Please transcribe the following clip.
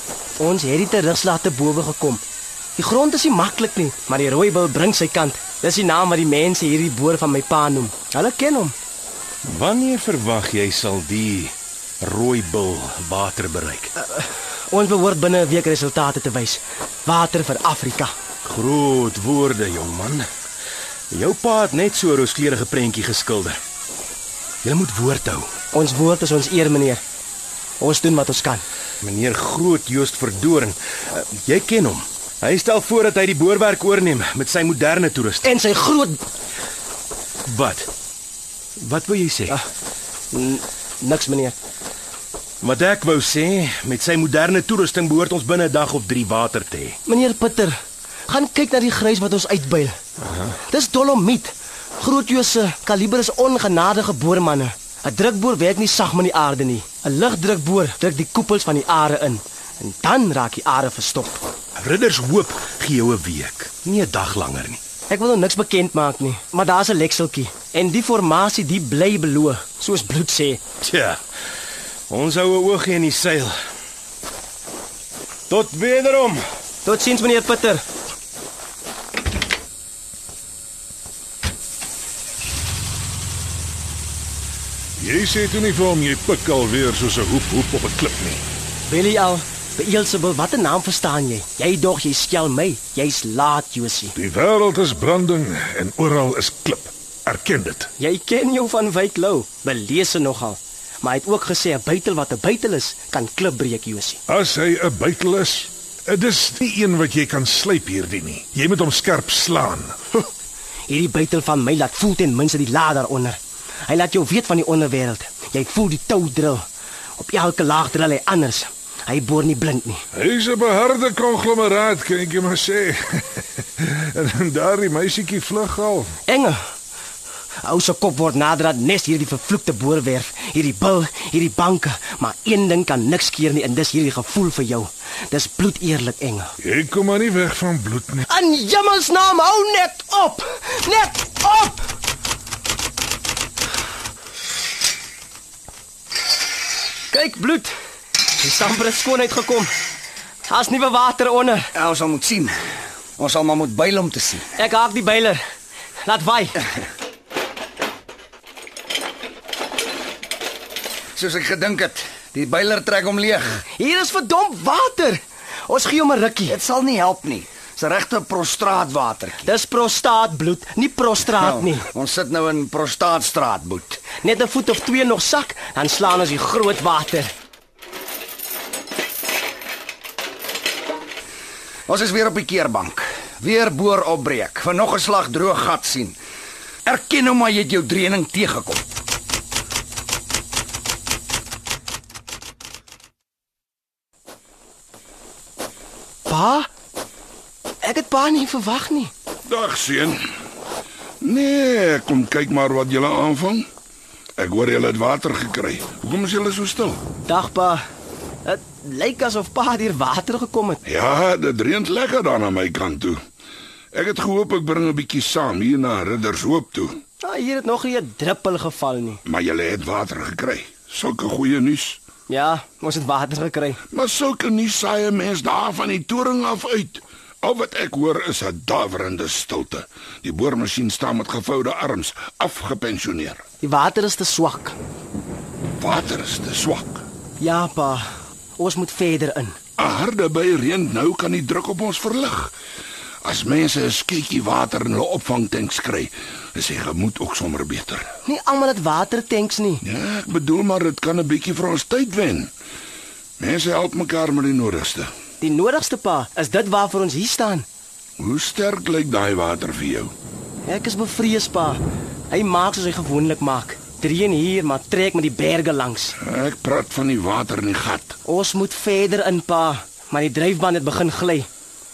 Ons het die terugslag te bowe gekom. Die grond is nie maklik nie, maar die rooi wil bring sy kant. Dis die naam wat die mense hierdie boer van my pa noem. Hulle ken hom. Wanneer verwag jy sal die rooi bil water bereik? Ons behoort binne 'n week resultate te wys. Water vir Afrika. Groot woorde, jong man. Jou pa het net so 'n rooskleurige prentjie geskilder. Jy moet woord hou. Ons woord is ons eer, meneer. Ons doen wat ons kan. Meneer Groot Joost Verdoring, eh, jy ken hom. Hy stel voor dat hy die boorwerk oorneem met sy moderne toerusting. En sy groot Wat? Wat wil jy sê? N- niks, meneer. Wat ek wou sê, met sy moderne toerusting behoort ons binne 'n dag of 3 water te hê. Meneer Pieter, gaan kyk na die grys wat ons uitbuil. Dis dolomiet. Groot Joos se kaliber is ongenadige boormanne. 'n Drukboor werk nie sag met die aarde nie. 'n Ligdrukboor druk die koepels van die are in en dan raak die are verstop. Ridders hoop gee jou 'n week, nie 'n dag langer nie. Ek wil nog niks bekend maak nie, maar daar's 'n lekseltjie en die formasie die bly beloo, soos bloed sê. Tja. Ons hou 'n oogie in die seil. Tot wederom. Totsiens meneer Pieter. Jy sê toe nie vir hom jy pik alweer soos 'n hoep hoep op 'n klip nie. Billy al, Beelzebul, wat 'n naam verstaan jy? Jy dog jy skel my. Jy's laat, Josie. Die wêreld is branding en oral is klip. Erken dit. Jy ken jou van Wyk Lou, belese nogal. Maar hy het ook gesê 'n buitel wat 'n buitel is, kan klip breek, Josie. As hy 'n buitel is, dit is nie een wat jy kan slyp hierdie nie. Jy moet hom skerp slaan. Hierdie buitel van my laat voel ten minste die laad daaronder. Hy laat jou weet van die onderwêreld. Jy voel die tou dril. Op elke laag dril hy anders. Hy boor nie blind nie. Hy's 'n beharde konglomeraat, kan ek jou maar sê. en daardie meisietjie vlug al. Enge. Ou se kop word nader aan nes hierdie vervloekte boorwerf, hierdie bil, hierdie banke, maar een ding kan niks keer nie en dis hierdie gevoel vir jou. Dis bloedeerlik, Enge. Jy kom maar nie weg van bloed nie. In jemmelsnaam hou net op. Net op. Kyk bloed. Die stamper is skoon uitgekom. Daar's nuwe water onder. Ja, ons sal moet sien. Ons sal maar moet byl om te sien. Ek haak die byler. Laat vaai. Soos ek gedink het, die byler trek hom leeg. Hier is verdomp water. Ons gee hom 'n rukkie. Dit sal nie help nie. Dis 'n regte prostraatwatertjie. Dis prostaatbloed, nie prostraat nie. ons sit nou in Prostaatstraat, boet. Net 'n voet of twee nog sak, dan slaan ons die groot water. Ons is weer op die keerbank. Weer boor opbreek. Van nog 'n slag droog gat sien. Erken nou maar jy het jou dreuning teëgekom. Pa? Ek het pa nie verwag nie. Dag seun. Nee, kom kyk maar wat julle aanvang. Ek hoor julle het water gekry. Hoekom is julle so stil? Dag pa. Dit lyk asof pa deur water gekom het. Ja, dit reën lekker daar aan my kant toe. Ek het gehoop ek bring 'n bietjie saam hier na Riddershoop toe, Ah, hier het nog nie 'n druppel geval nie. maar julle het water gekry. Sulke goeie nuus. Ja, ons het water gekry. Maar sulke nuus saai 'n mens daar van die toring af uit. Al wat ek hoor is 'n daverende stilte. Die boormasjien staan met gevoude arms, afgepensioneer. Die water is te swak. Water is te swak. Ja pa. Ons moet verder in. 'n Harde by reën nou kan die druk op ons verlig. As mense 'n skietjie water in hulle opvangtanks kry, is die gemoed ook sommer beter. Nie almal het watertanks nie. Ja, ek bedoel maar dit kan 'n bietjie vir ons tyd wen. Mense help mekaar met die nodigste. Die nodigste pa is dit waarvoor ons hier staan. Hoe sterk lyk daai water vir jou? Ek is bevrees pa. Hy maak soos hy gewoonlik maak. Dreën hier, maar trek met die berge langs. Ek praat van die water in die gat. Ons moet verder in pa, maar die dryfband het begin gly.